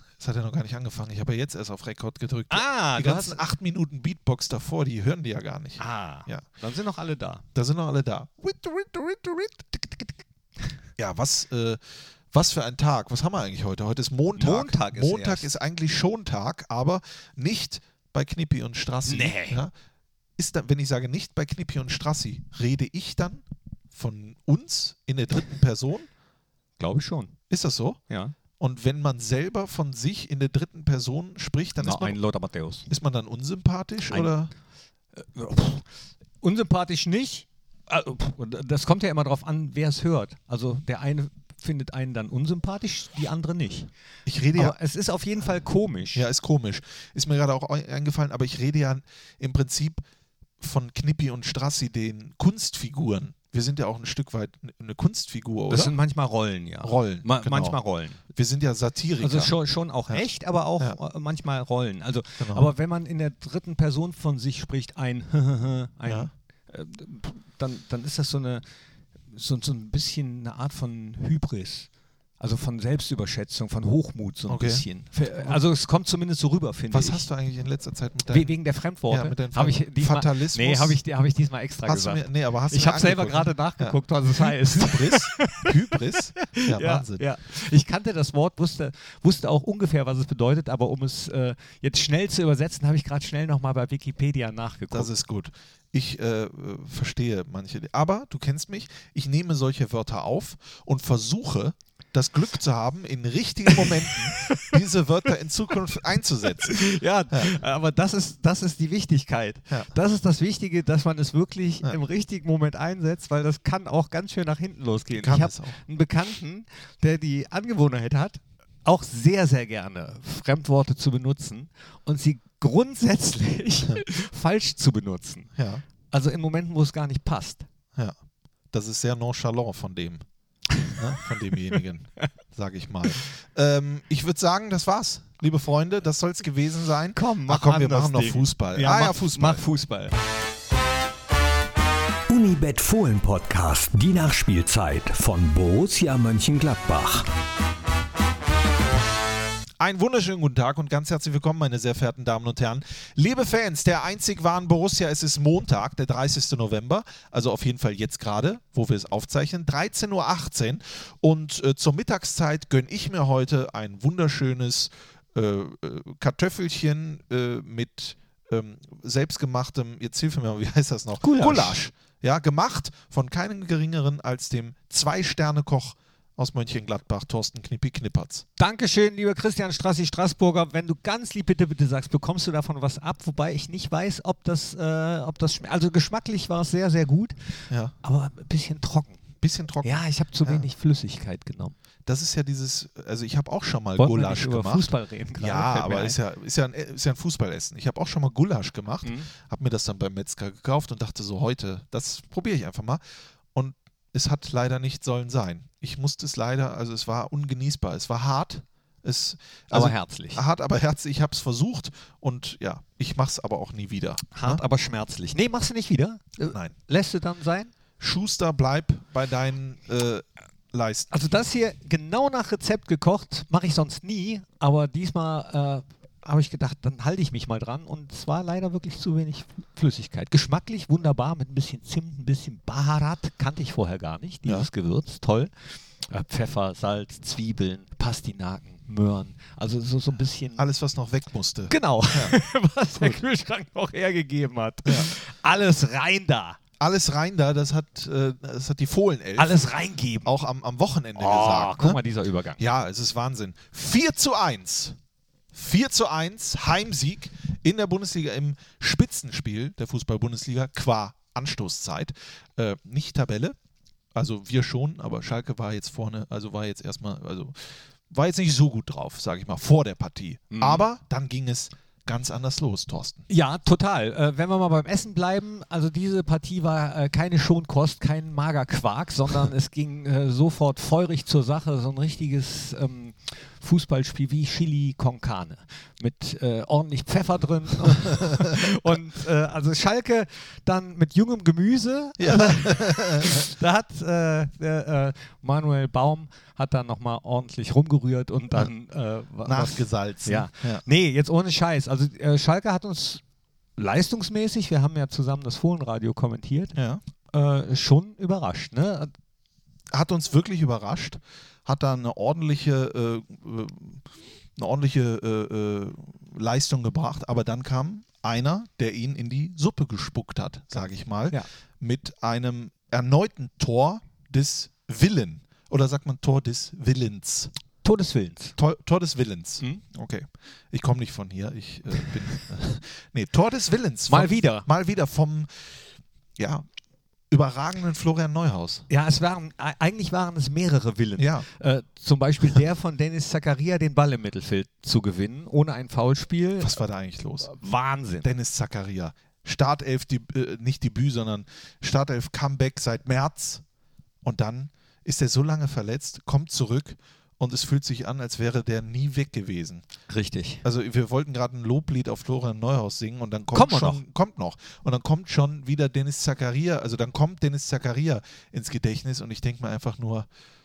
Das hat ja noch gar nicht angefangen. Ich habe ja jetzt erst auf Rekord gedrückt. Ah, die du hast. ganzen acht Minuten Beatbox davor, die hören die ja gar nicht. Ah, Ja. dann sind noch alle da. Da sind noch alle da. Witt, witt, witt, witt. Ja, was, äh, was für ein Tag. Was haben wir eigentlich heute? Heute ist Montag. Montag ist erst. Montag ist eigentlich schon Tag, aber nicht bei Knippi und Strassi. Nee. Ja? Ist dann, wenn ich sage nicht bei Knippi und Strassi, rede ich dann von uns in der dritten Person? Glaube ich schon. Ist das so? Ja. Und wenn man selber von sich in der dritten Person spricht, dann Na, ist man, Lothar Matthäus. ist man dann unsympathisch Ein- oder? Äh, Pff, unsympathisch nicht. Also, pff, Das kommt ja immer darauf an, wer es hört. Also der eine findet einen dann unsympathisch, die andere nicht. Ich rede ja Aber es ist auf jeden Fall komisch. Ja, ist komisch. Ist mir gerade auch ein- eingefallen, aber ich rede ja im Prinzip von Knippi und Strassi, den Kunstfiguren. Wir sind ja auch ein Stück weit eine Kunstfigur, oder? Das sind manchmal Rollen, ja. Rollen, Ma genau. Manchmal Rollen. Wir sind ja Satiriker. Also schon, schon auch Ja. echt, aber auch Ja. äh, manchmal Rollen. Also, Genau. aber wenn man in der dritten Person von sich spricht, ein, ein Ja. äh, dann, dann ist das so eine so, so ein bisschen eine Art von Hybris. Also von Selbstüberschätzung, von Hochmut so ein Okay. bisschen. Fe- Also es kommt zumindest so rüber, finde ich. Was hast du eigentlich in letzter Zeit mit We deinem wegen der Fremdworte? Ja, mit deinen Hab ich Fremd- diesmal, Fatalismus? Nee, habe ich, hab ich diesmal extra hast du gesagt. mir, nee, aber hast du ich mir habe selber angeguckt, gerade ne? nachgeguckt, was es heißt. Ja. Hybris? Hybris? Ja, Ja, Wahnsinn. ja. Ich kannte das Wort, wusste, wusste auch ungefähr, was es bedeutet, aber um es äh, jetzt schnell zu übersetzen, habe ich gerade schnell nochmal bei Wikipedia nachgeguckt. Das ist gut. Ich äh, äh, verstehe manche. Aber du kennst mich, ich nehme solche Wörter auf und versuche, das Glück zu haben, in richtigen Momenten diese Wörter in Zukunft einzusetzen. ja, aber das ist, das ist die Wichtigkeit. Ja. Das ist das Wichtige, dass man es wirklich Ja. im richtigen Moment einsetzt, weil das kann auch ganz schön nach hinten losgehen. Kann ich habe es auch. einen Bekannten, der die Angewohnheit hat, auch sehr, sehr gerne Fremdworte zu benutzen und sie grundsätzlich falsch zu benutzen. Ja, Also in Momenten, wo es gar nicht passt. ja. Das ist sehr nonchalant von dem. Ne? Von demjenigen, sage ich mal. Ähm, ich würde sagen, das war's, liebe Freunde. Das soll's gewesen sein. Komm, Ach mach komm, wir anders machen noch Ding. Fußball. Ja, ah mach, ja, Fußball. Mach Fußball. Unibet Fohlen Podcast, die Nachspielzeit von Borussia Mönchengladbach. Einen wunderschönen guten Tag und ganz herzlich willkommen, meine sehr verehrten Damen und Herren. Liebe Fans der einzig wahren Borussia, es ist Montag, der 30. November, also auf jeden Fall jetzt gerade, wo wir es aufzeichnen, 13.18 Uhr. Und äh, zur Mittagszeit gönne ich mir heute ein wunderschönes äh, äh, Kartoffelchen äh, mit ähm, selbstgemachtem, jetzt hilf mir mal, wie heißt das noch? Gulasch. Gulasch. Ja, gemacht von keinem geringeren als dem Zwei-Sterne-Koch aus Mönchengladbach, Thorsten Knippi-Knippertz. Dankeschön, lieber Christian Strassi Straßburger. Wenn du ganz lieb bitte, bitte sagst, bekommst du davon was ab, wobei ich nicht weiß, ob das, äh, ob das schme- also geschmacklich war es sehr, sehr gut, Ja. aber ein bisschen trocken. Bisschen trocken. Ja, ich habe zu Ja. wenig Flüssigkeit genommen. Das ist ja dieses, also ich habe auch schon mal Wollten wir Gulasch nicht über gemacht. Fußball reden gerade, ja, fällt mir aber ein. ist ja, ist, ja ein, ist ja ein Fußballessen. Ich habe auch schon mal Gulasch gemacht, Mhm. habe mir das dann beim Metzger gekauft und dachte so, heute, das probiere ich einfach mal. Und es hat leider nicht sollen sein. Ich musste es leider, also es war ungenießbar. Es war hart, es, also aber herzlich. hart, aber herzlich. Ich habe es versucht und ja, ich mache es aber auch nie wieder. Hart, aber schmerzlich. Nee, machst du nicht wieder? Äh, Nein. Lässt du dann sein? Schuster, bleib bei deinen äh, Leisten. Also das hier genau nach Rezept gekocht, mache ich sonst nie, aber diesmal äh, habe ich gedacht, dann halte ich mich mal dran und es war leider wirklich zu wenig Flüssigkeit. Geschmacklich wunderbar mit ein bisschen Zimt, ein bisschen Baharat, kannte ich vorher gar nicht, dieses Ja. Gewürz, toll. Äh, Pfeffer, Salz, Zwiebeln, Pastinaken, Möhren, also so, so ein bisschen Alles, was noch weg musste. Genau, was der Kühlschrank noch hergegeben hat. Alles rein da, Alles rein da, das hat, äh, das hat die Fohlenelf alles reingeben. auch am, am Wochenende Oh, gesagt. guck ne? mal, dieser Übergang. Ja, es ist Wahnsinn. 4 zu 1. 4 zu 1 Heimsieg in der Bundesliga im Spitzenspiel der Fußball-Bundesliga qua Anstoßzeit. Äh, nicht Tabelle, also wir schon, aber Schalke war jetzt vorne, also war jetzt erstmal, also war jetzt nicht so gut drauf, sage ich mal, vor der Partie. Aber dann ging es ganz anders los, Thorsten. Ja, total. Äh, wenn wir mal beim Essen bleiben, also diese Partie war äh, keine Schonkost, kein mager Quark, sondern es ging äh, sofort feurig zur Sache, so ein richtiges ähm, Fußballspiel wie Chili con Carne mit äh, ordentlich Pfeffer drin und äh, also Schalke dann mit jungem Gemüse. äh, da hat äh, der, äh, Manuel Baum hat dann nochmal ordentlich rumgerührt und dann äh, wa- was- Nachgesalzen. ja. Nee, jetzt ohne Scheiß. Also äh, Schalke hat uns leistungsmäßig, wir haben ja zusammen das Fohlenradio kommentiert, ja. äh, schon überrascht. Ne? hat uns wirklich überrascht, hat da eine ordentliche, äh, äh, eine ordentliche äh, äh, Leistung gebracht, aber dann kam einer, der ihn in die Suppe gespuckt hat, sage ich mal, Ja. mit einem erneuten Tor des Willen. Oder sagt man Tor des Willens? Todeswillens. Tor, Tor des Willens. Mhm. Okay. Ich komme nicht von hier. Ich äh, bin. Äh, nee, Tor des Willens. Mal Vom- wieder. Mal wieder vom, ja, überragenden Florian Neuhaus. Ja, es waren, e- eigentlich waren es mehrere Willen. Ja. Äh, zum Beispiel der von Dennis Zakaria, den Ball im Mittelfeld zu gewinnen, ohne ein Foulspiel. Was war da eigentlich los? Wahnsinn. Dennis Zakaria. Startelf, die, äh, nicht Debüt, sondern Startelf Comeback seit März. Und dann ist er so lange verletzt, kommt zurück und es fühlt sich an, als wäre der nie weg gewesen. Richtig. Also wir wollten gerade ein Loblied auf Florian Neuhaus singen und dann kommt Kommen wir schon kommt noch und dann kommt schon wieder Dennis Zakaria, also dann kommt Dennis Zakaria ins Gedächtnis und ich denke mir einfach nur,